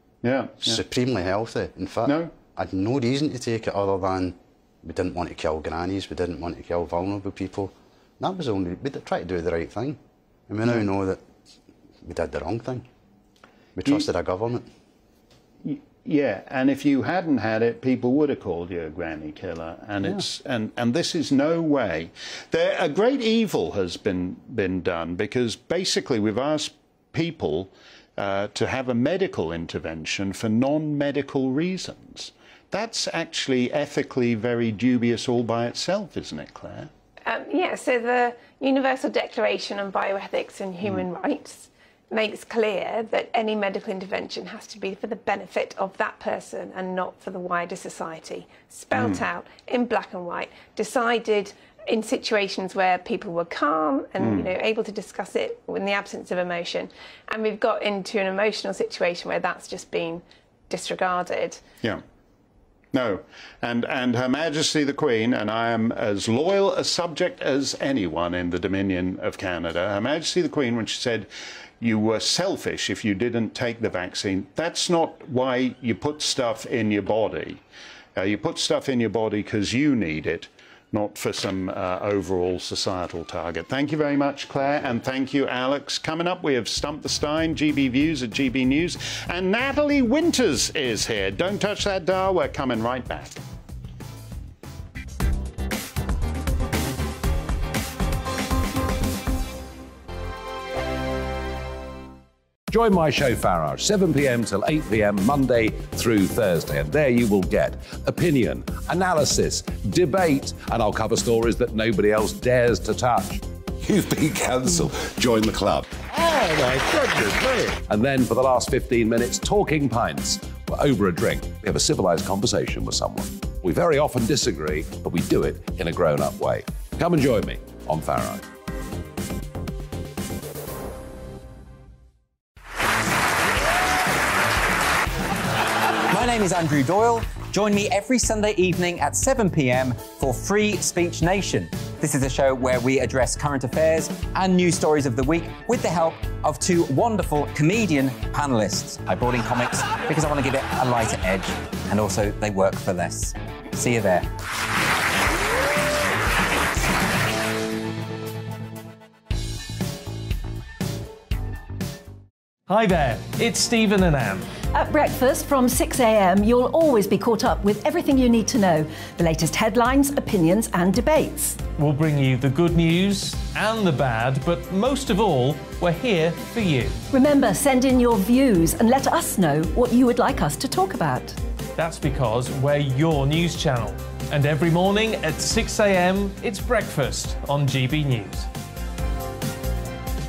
Yeah. Supremely healthy. In fact, no. I had no reason to take it other than we didn't want to kill grannies, we didn't want to kill vulnerable people. That was only, we tried to do the right thing. And we now know that we did the wrong thing. We trusted you, our government. Yeah, and if you hadn't had it, people would have called you a granny killer, and Yeah. it's and and this is no way. There, a great evil has been been done because basically we've asked people uh, to have a medical intervention for non-medical reasons. That's actually ethically very dubious all by itself, isn't it, Clare? Um, yeah, so the Universal Declaration on Bioethics and Human Rights makes clear that any medical intervention has to be for the benefit of that person and not for the wider society. Spelt Mm. out in black and white, decided in situations where people were calm and you Mm. know able to discuss it in the absence of emotion. And we've got into an emotional situation where that's just been disregarded. Yeah. No, and and Her Majesty the Queen, and I am as loyal a subject as anyone in the Dominion of Canada. Her Majesty the Queen, when she said you were selfish if you didn't take the vaccine, that's not why you put stuff in your body. Uh, you put stuff in your body because you need it, not for some uh, overall societal target. Thank you very much, Clare, and thank you, Alex. Coming up, we have Stump the Steyn, GB Views at GB News, and Natalie Winters is here. Don't touch that dial, we're coming right back. Join my show Farage, 7 pm till 8 pm, Monday through Thursday. And there you will get opinion, analysis, debate, and I'll cover stories that nobody else dares to touch. You've been cancelled. Join the club. Oh my goodness me. And then for the last 15 minutes, talking pints. We're over a drink. We have a civilized conversation with someone. We very often disagree, but we do it in a grown up way. Come and join me on Farage. Name is Andrew Doyle. Join me every Sunday evening at 7 pm for Free Speech Nation. This is a show where we address current affairs and news stories of the week with the help of two wonderful comedian panelists. I brought in comics because I want to give it a lighter edge and also they work for less. See you there. Hi there, it's Stephen and Anne. At breakfast from 6am, you'll always be caught up with everything you need to know the latest headlines, opinions, and debates. We'll bring you the good news and the bad, but most of all, we're here for you. Remember, send in your views and let us know what you would like us to talk about. That's because we're your news channel. And every morning at 6am, it's breakfast on GB News.